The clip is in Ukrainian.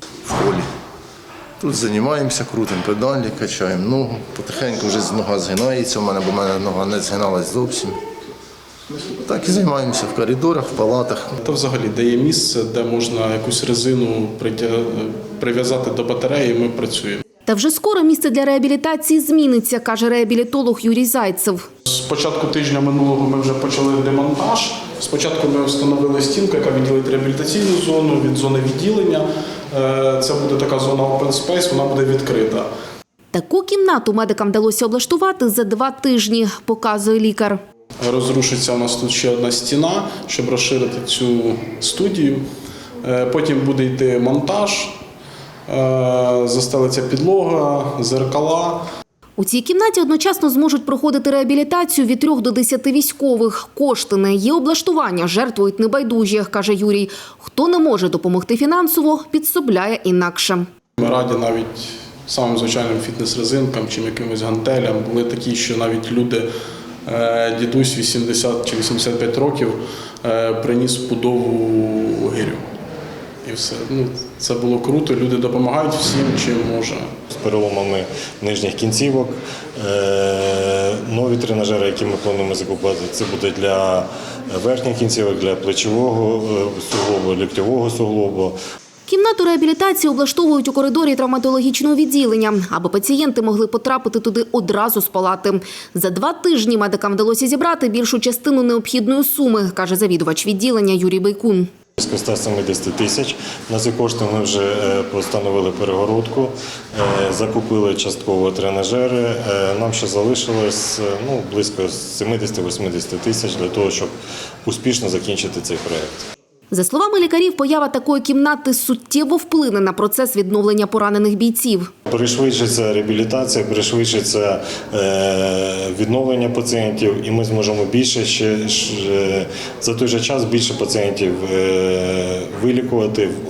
в холі. Тут займаємося, крутимо педалі, качаємо ногу. Потихеньку вже нога згинається у мене, бо в мене нога не згиналась зовсім. Так і займаємося в коридорах, в палатах. Та взагалі де є місце, де можна якусь резину прив'язати до батареї, ми працюємо. Та вже скоро місце для реабілітації зміниться, каже реабілітолог Юрій Зайцев. З початку тижня минулого ми вже почали демонтаж. Спочатку ми встановили стінку, яка відділить реабілітаційну зону від зони відділення. Е, Це буде така зона open space, вона буде відкрита. Таку кімнату медикам вдалося облаштувати за два тижні, показує лікар. Розрушиться у нас тут ще одна стіна, щоб розширити цю студію. Е, Потім буде йти монтаж, е, застелиться підлога, зеркала. У цій кімнаті одночасно зможуть проходити реабілітацію від 3 до 10 військових. Кошти на її облаштування жертвують небайдужі, каже Юрій. Хто не може допомогти фінансово, підсобляє інакше. Ми раді навіть самим звичайним фітнес-резинкам чи якимось гантелям. Були такі, що навіть люди, дідусь 80 чи 85 років, е, приніс пудову гирю. І все. Ну, це було круто. Люди допомагають всім, чим може. з переломами нижніх кінцівок. Е, Нові тренажери, які ми плануємо закупати, це буде для верхніх кінцівок, для плечового е, суглобу, ліктьового суглобу. Кімнату реабілітації облаштовують у коридорі травматологічного відділення, аби пацієнти могли потрапити туди одразу з палати. За два тижні медикам вдалося зібрати більшу частину необхідної суми, каже завідувач відділення Юрій Байкун. Близько 170 тисяч. На ці кошти ми вже е, постановили перегородку, е, закупили частково тренажери. Е, Нам ще залишилось ну, близько 70-80 тисяч для того, щоб успішно закінчити цей проєкт. За словами лікарів, поява такої кімнати суттєво вплине на процес відновлення поранених бійців. Пришвидшиться реабілітація, пришвидшиться е, відновлення пацієнтів, і ми зможемо більше ще е, за той же час більше пацієнтів е, вилікувати.